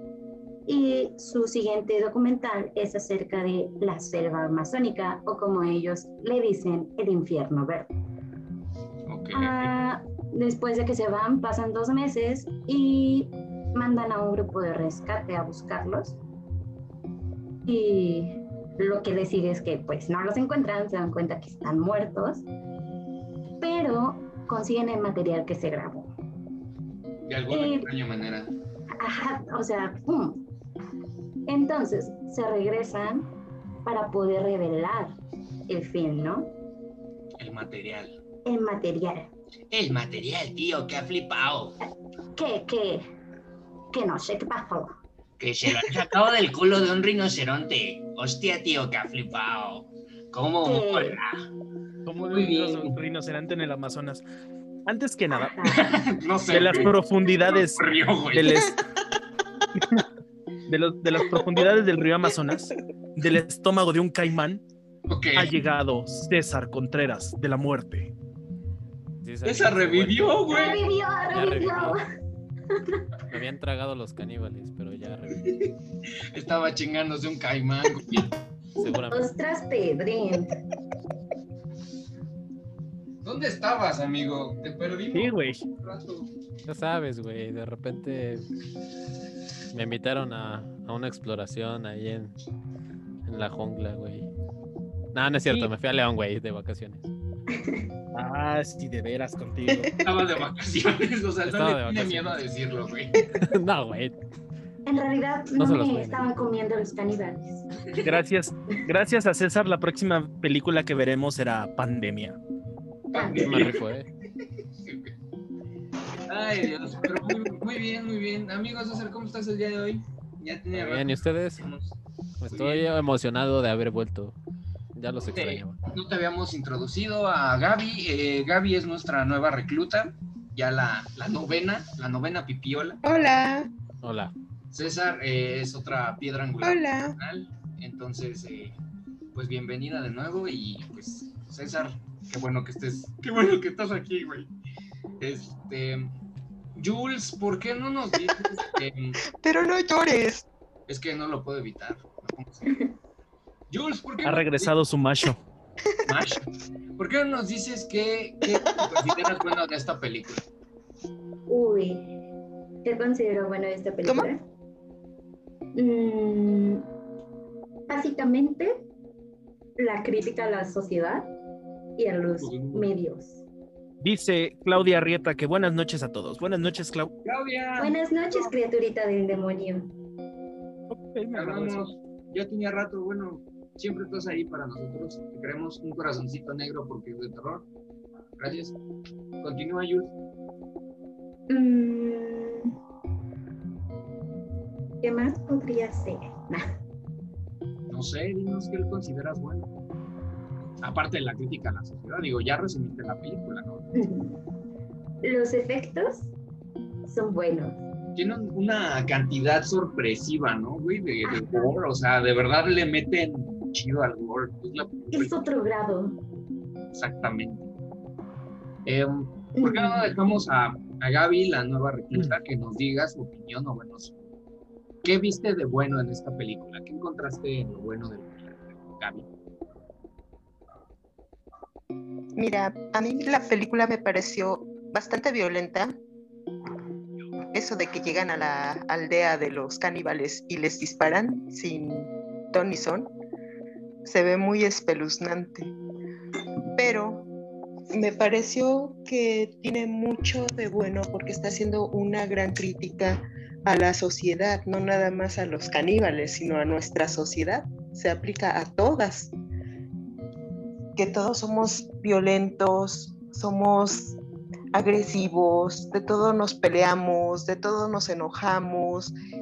Y su siguiente documental es acerca de la selva amazónica, o como ellos le dicen, el infierno verde. Ah, después de que se van, pasan dos meses y mandan a un grupo de rescate a buscarlos. Y lo que les sigue es que pues no los encuentran, se dan cuenta que están muertos, pero consiguen el material que se grabó. De alguna eh, extraña manera. Ajá, o sea, ¡pum! Entonces se regresan para poder revelar el film, ¿no? El material. El material. El material, tío, que ha flipado. Que, que, que no sé qué pasó. Que se lo han sacado del culo de un rinoceronte. Hostia, tío, que ha flipado. ¿Cómo mola? Como un rinoceronte en el Amazonas. Antes que nada. No sé. de las profundidades río, del de, los- de las profundidades del río Amazonas, del estómago de un caimán, ha llegado César Contreras de la muerte. Ese revivió, güey. Revivió, revivió. Me habían tragado los caníbales, pero ya revivió. Estaba chingándose un caimán, güey. Seguramente. Ostras, Pedrín. ¿Dónde estabas, amigo? Te perdimos Sí, güey. Ya sabes, güey. De repente me invitaron a, a una exploración ahí en, en la jungla, güey. No, no es cierto. Sí. Me fui a León, güey, de vacaciones. Ah, sí, de veras contigo. Estabas de vacaciones, o sea, Estaba no de le miedo a decirlo, güey. no, güey. En realidad No me estaban comiendo los caníbales. Gracias, gracias a César, la próxima película que veremos será Pandemia. Rifo, ¿eh? Ay, Dios, pero muy, muy bien, muy bien. Amigos, César, ¿cómo estás el día de hoy? Ya tenía Bien, ¿y ustedes? Estoy emocionado de haber vuelto. Ya los extrañaba. No te habíamos introducido a Gaby. Eh, Gaby es nuestra nueva recluta, ya la, la novena, la novena pipiola. Hola, Hola. César eh, es otra piedra angular. del hola. canal. Entonces, eh, pues bienvenida de nuevo y pues César, qué bueno que estés, qué bueno que estás aquí, güey. Este, Jules, ¿por qué no nos dices? que- Pero no llores. es que no lo puedo evitar. Jules, ¿por qué Ha regresado su macho. Mash, ¿por qué no nos dices qué, qué consideras bueno de esta película? Uy, ¿qué considero bueno de esta película? Mm, básicamente, la crítica a la sociedad y a los medios. Dice Claudia Arrieta que buenas noches a todos. Buenas noches, Clau. Claudia, Buenas noches, criaturita del demonio. Ok, me te agradó eso. amamos. Ya tenía rato, bueno, siempre estás ahí para nosotros. Te queremos un corazoncito negro porque es de terror. Gracias. Continúa, Jules. Mm, ¿Qué más podría ser? Nah. No sé, dinos qué consideras bueno. Aparte de la crítica a la sociedad, digo, ya resumiste la película, ¿no? Los efectos son buenos. Tiene un- una cantidad sorpresiva, ¿no, güey? De, de gore, o sea, de verdad le meten chido al gore. Es la Es otro grado. exactamente. Em, ¿Por qué no dejamos a, a Gaby, la nueva recluta, que nos diga su opinión o bueno, ¿qué viste de bueno en esta película? ¿Qué encontraste en lo bueno de Gaby? Mira, a mí la película me pareció bastante violenta. Eso de que llegan a la aldea de los caníbales y les disparan sin ton ni son, se ve muy espeluznante. Pero me pareció que tiene mucho de bueno porque está haciendo una gran crítica a la sociedad, no nada más a los caníbales, sino a nuestra sociedad. Se aplica a todas que todos somos violentos, somos agresivos, de todo nos peleamos, de todo nos enojamos